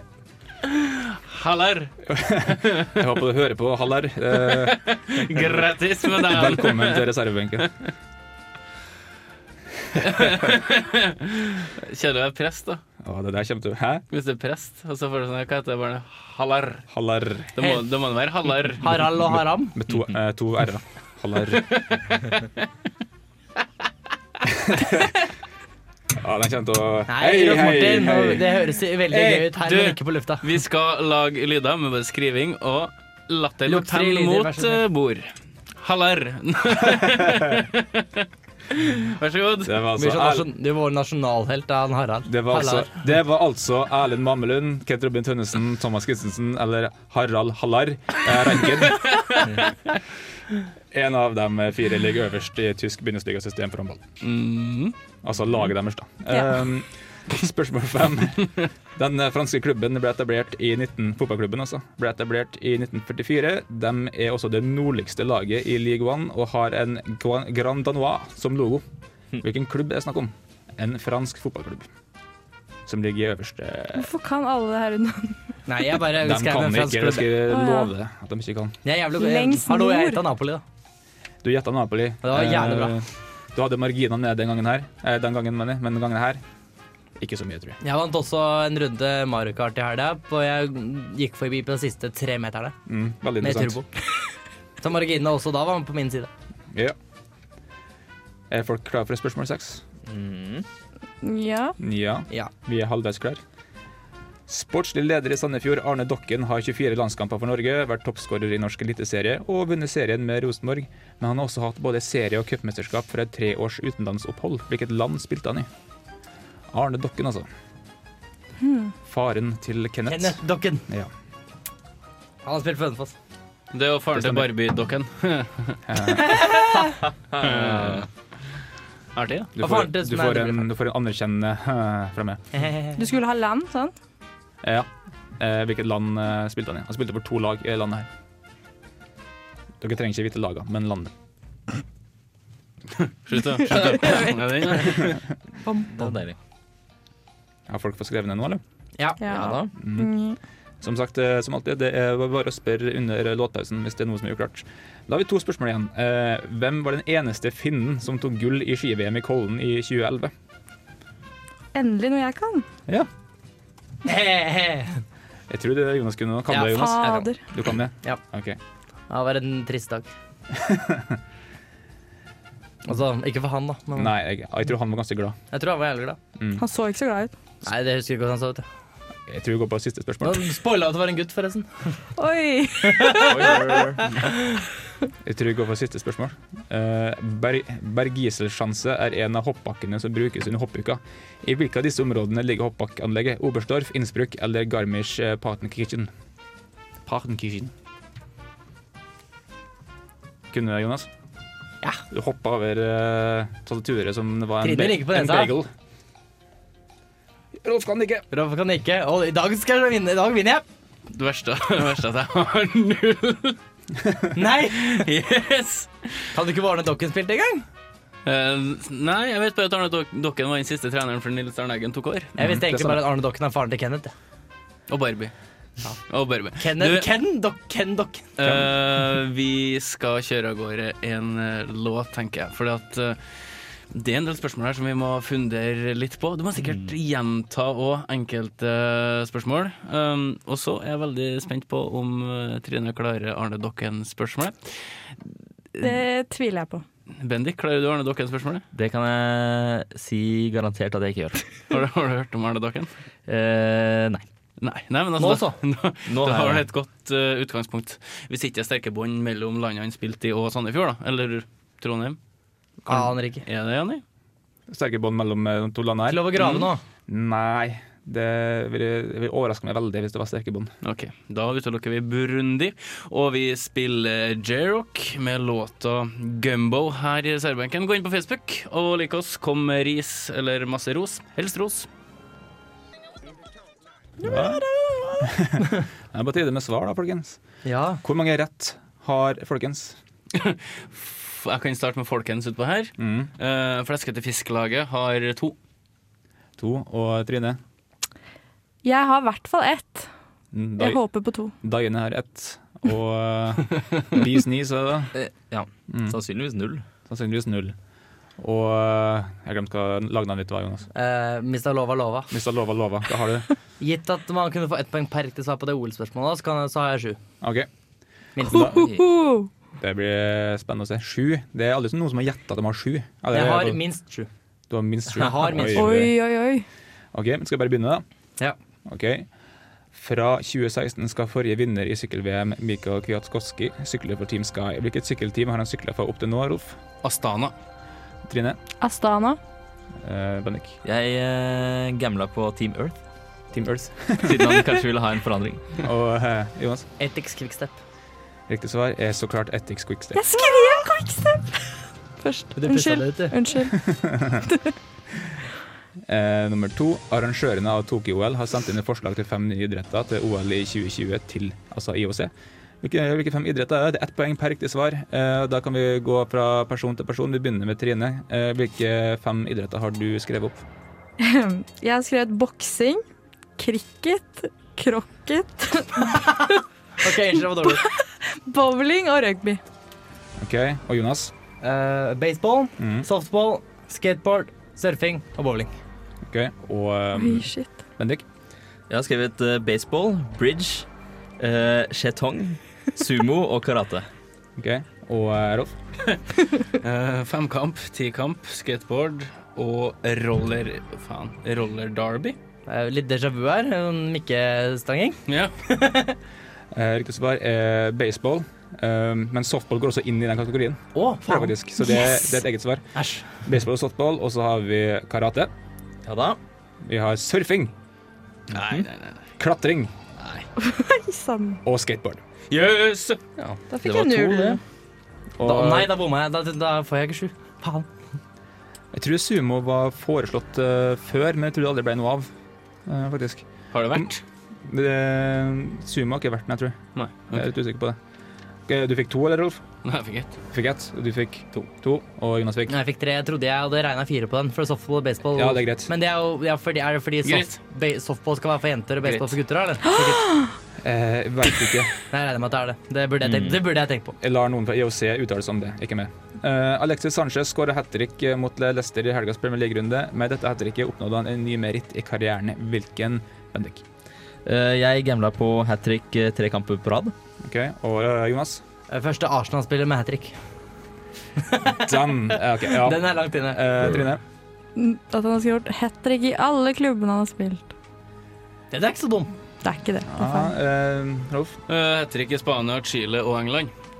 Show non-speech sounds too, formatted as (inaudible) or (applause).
Haller! Jeg håper du hører på, Hallar. Eh, Grattis med deg! velkommen til reservebenken. Kjedelig å være prest, da. Å, det der kommer til Hæ? Hvis du er prest, og så får du sånn Hva heter det barnet? Haller. Hallar. Det må, det må være Haller. Harald og Haram. Med to, eh, to r-er. Hallar. (laughs) Ja, den kommer til å Nei, Rolf Martin, nå- det høres veldig Hei, gøy ut her, du. men ikke på lufta. Vi skal lage lyder med både skriving og latter. Lukt tre Pen lyder, mot vær så snill. eh, bord. (laughs) Haller. (laughs) Vær så god. Det var Du altså, sånn, er nasjon- du er vår nasjonalhelt, da, han Harald. det var altså, Hallar. det var altså Erlend Mamelund, Kent Robin Tønnesen, Thomas Christensen eller Harald Hallar eh, Ranken. (laughs) En av de fire ligger øverst i tysk bindestigasystem for håndball. Mm. Mhm. Altså laget deres, da. Ja. Ehm, (laughs) spørsmål fem. Den eh, franske klubben ble etablert i 19, fotballklubben altså, ble etablert i 1944. De er også det nordligste laget i League One og har en Guan- Grand Danois som logo. Hm. Hvilken klubb er det snakk om? En fransk fotballklubb. Som ligger i øverste Hvorfor kan alle det her unna? Nei, jeg bare De skrev kan en ikke, fransk jeg klubb. skal Å, ja. love at de ikke kan. Jeg er jævlig god. Lengst Hallo, jeg nord. heter Napoli, da. Du gjetta Napoli. Det var jævlig bra. Eh, Du hadde marginene nede den gangen her. Eh, Den gangen, mener jeg. Men den gangen her, ikke så mye, tror jeg. Jeg vant også en runde Mario Kart i helga, og jeg gikk forbi på de siste tre meterne Mm, veldig med interessant. turbo. Så marginene også da var på min side. Ja. Er folk klare for spørsmål seks? Mm. Ja. Ja, Ja. vi er halvveis klare. Sportslig leder i Sandefjord, Arne Dokken, har 24 landskamper for Norge, vært toppskårer i norsk eliteserie og vunnet serien med Rosenborg. Men han har også hatt både serie- og cupmesterskap fra et tre års utenlandsopphold. Hvilket land spilte han i? Arne Dokken, altså. Faren til Kenneth. Hmm. Kenneth Dokken. Ja. Han har spilt for Hønefoss. Det var faren til Det stemmer. Barbie-dokken. Artig, ja. Du Og får, faren til du Smeide får ble en, du får en anerkjennende eh, fra meg. Du skulle ha land, sånn. sa han. Eh, Ja. Eh, Hvilket land eh, spilte han i? Han spilte for to lag i landet her. Dere trenger ikke vite lagene, men landet. Slutt, da. Slutt, da. (laughs) Ja, den, ja. Det er deilig. Har folk fått skrevet ned nå, eller? Ja (laughs) da. Mm. Som sagt, eh, som alltid, det er bare å spørre under låtpausen hvis det er noe som er uklart. Da har vi to spørsmål igjen. Eh, Hvem var den eneste finnen som tok gull i ski-VM i Kollen i 2011? Endelig noe jeg kan. Ja, jeg tror det Jonas kunne noe. Kan Ja, du det, Jonas? Fader. Du kan det? Ja. Ok. Det var en trist (laughs) dag. Altså, ikke for han, da. Men Nei, jeg, jeg tror han var ganske glad. jeg tror han var jævlig glad. Han så ikke så glad ut. Nei, det husker jeg ikke hvordan han så ut. jeg. Jeg tror vi går på siste spørsmål. Nå spoila at det var en gutt, forresten. Oi! Jeg tror vi går for siste spørsmål. Eh, Ber Bergiselsjanse er en av hoppbakkene som brukes under hoppuka. I hvilke av disse områdene ligger hoppbakkanlegget? Oberstdorf, Innsbruck eller eh, Garmisch-Partenkirchen? Partenkirchen. Kunne du det, Jonas? Ja. Du hoppa over uh, tastaturet som det var en, Trine ligger på en nesa. bagel. Rolf kan ikke. Rolf kan nikke. Og i dag skal jeg vinne. I dag vinner jeg! Det verste, det verste er at jeg har null. (laughs) (laughs) Nei! Yes! Kan du ikke varne dokken spilte engang? Eh, nei, jeg vet bare at Arne Dok Dokken var den siste treneren for Nils Arne Eggen tok over. Jeg Mm, visste det egentlig stemmer. bare at Arne Dokken er faren til Kenneth. jeg. Og Barbie. Og Barbie. Kenneth, Du- Ken, dok, Ken Dokken. Eh, vi skal kjøre av gårde en eh, låt, tenker jeg. Fordi at eh, det er en del spørsmål her som vi må fundere litt på. Du må sikkert Mm. gjenta òg enkelte eh, spørsmål. Um, og så er jeg veldig spent på om eh, Trine klarer Arne Dokken-spørsmålet. Det tviler jeg på. Bendik, klarer du Arne Dokken-spørsmålet? Det kan jeg si garantert at jeg ikke gjør. Har, du- har du hørt om Arne Dokken? Eh, nei. Nei, nei, men Nå altså, da, Nå da har har du jeg- et godt eh, utgangspunkt. Hvis ikke det er sterke bånd mellom landene han spilte i og Sandefjord, da. Eller Trondheim. Aner ikke. Er det, Janni? Sterke bånd mellom eh, de to landene Ikke her. lov å grave nå. Nei, det vil, det vil overraske meg veldig hvis det var sterke bånd. Ok, da utelukker vi Burundi, og vi spiller J-Rock med låta Gumbo her i særbenken. Gå inn på Facebook og lik oss. Kom med ris eller masse ros. Helst ros. (laughs) Det er på tide med svar, da, folkens. Ja. Hvor mange rett har folkens? F- Jeg kan starte med folkens utpå her. Mm. Eh, Fleskete Fiskelaget har to. To. Og Trine? Jeg har i hvert fall ett. Mm, Jeg Dai- håper på to. Daine har ett. Og Bees Knees er det, Eh, ja. Sannsynligvis null. sannsynligvis null. Og eh, jeg glemte hva lagnavnet ditt var, Jonas. Uh, Mista lova lova. Hvis du har lova, lova. Hva har du? Gitt at man kunne få ett poeng per riktig svar på det OL-spørsmålet, så, kan- så har jeg sju. OK, Minst. Ho! det blir spennende å se. Sju. Det er aldri sånn noen som har gjetta at de har sju. Ja, det Jeg er- har minst sju. du har minst sju. Jeg har minst Oi. Oi, oi, oi. OK, men skal jeg bare begynne, da? Ja. Ok. Fra 2016 skal forrige vinner i sykkel-VM, Mikael Kwiatkowski, sykle for Team Sky. Hvilket sykkelteam har han sykla for opp til nå, Rolf? Astana. Trine? Astana. Eh, Bendik? Jeg eh, gambla på Team Earth, Team Earth. (laughs) siden han kanskje ville ha en forandring. Og eh, Jonas? Etix Quickstep. Riktig svar er så klart Ethics Quickstep. Jeg skrev quickstep! Først. Du pisset Unnskyld. deg ut, du. Unnskyld. Eh, nummer to. Arrangørene av Tokyo-OL har sendt inn et forslag til fem nye idretter til OL i 2020 til altså IOC. Hvilke, hvilke fem idretter er det? Det er ett poeng per riktig svar. Eh, da kan vi gå fra person til person. Vi begynner med Trine. Eh, hvilke fem idretter har du skrevet opp? Jeg har skrevet boksing, cricket, krokket, OK, unnskyld, det var dårlig. bowling og rugby. Ok, Og Jonas? (laughs) Eh, baseball, Mm. softball, skateboard, surfing og bowling. Ok, og Oi, um, shit. Bendik. Jeg har skrevet eh, baseball, bridge, uh, shetong, sumo (laughs) og karate. Ok, og eh, Rolf. Eh, femkamp, tikamp, skateboard og roller... Faen. Roller derby. Eh, Litt déjà vu her. En mikkestanging. Ja. Eh, riktig svar er baseball. Eh, men softball går også inn i den kategorien. Å, tror jeg faen! faktisk. Så det, det er et eget svar. Æsj. Baseball og softball, og så har vi karate. Ja da. Vi har surfing, Nei, nei, nei. nei. klatring Sann. og skateboard. Jøss! Da fikk Det var jeg to, null. det. Og Da, nei, da bomma jeg. Da, da får jeg ikke sju. Faen. jeg tror sumo var foreslått eh, før, men jeg tror det aldri ble noe av. eh, faktisk. Har det vært? Det, sumo har ikke vært den, jeg tror. Nei. Jeg er litt usikker på det. Ok, Du fikk to, eller, Rolf? Nei, jeg fikk ett. Du fikk ett, og du fikk to. to og Jonas fikk Nei, Jeg fikk tre. Jeg trodde jeg hadde regna fire på den, for softball og baseball Ja, det er greit. Men det er jo ja, fordi, er det fordi soft, ba, softball skal være for jenter og baseball for gutter, da? Eller? Sikkert. Eh, Veit ikke. Nei, jeg regner med at det er det. Det burde jeg tenkt, det burde jeg tenkt på. Jeg lar noen fra IOC uttale seg om det, ikke meg. Eh, Alexis Sanchez skåra hat trick eh, mot Leicester i helgas Premier League-runde. Med dette hat tricket oppnådde han en ny meritt i karrieren. Hvilken, Bendik? Eh, jeg gambla på hat trick tre kamper på rad. Ok, Og eh, Jonas? Første Arsenal-spiller med hat trick. Den! eh, ok, ja. (laughs) Den er langt inne. Eh, Trine? Mm, At han har skrevet hat trick i alle klubbene han har spilt. Den er ikke så dum. Det er ikke det. det er Ja, feil. eh, Rolf? Uh, Heter ikke Spania, Chile og England?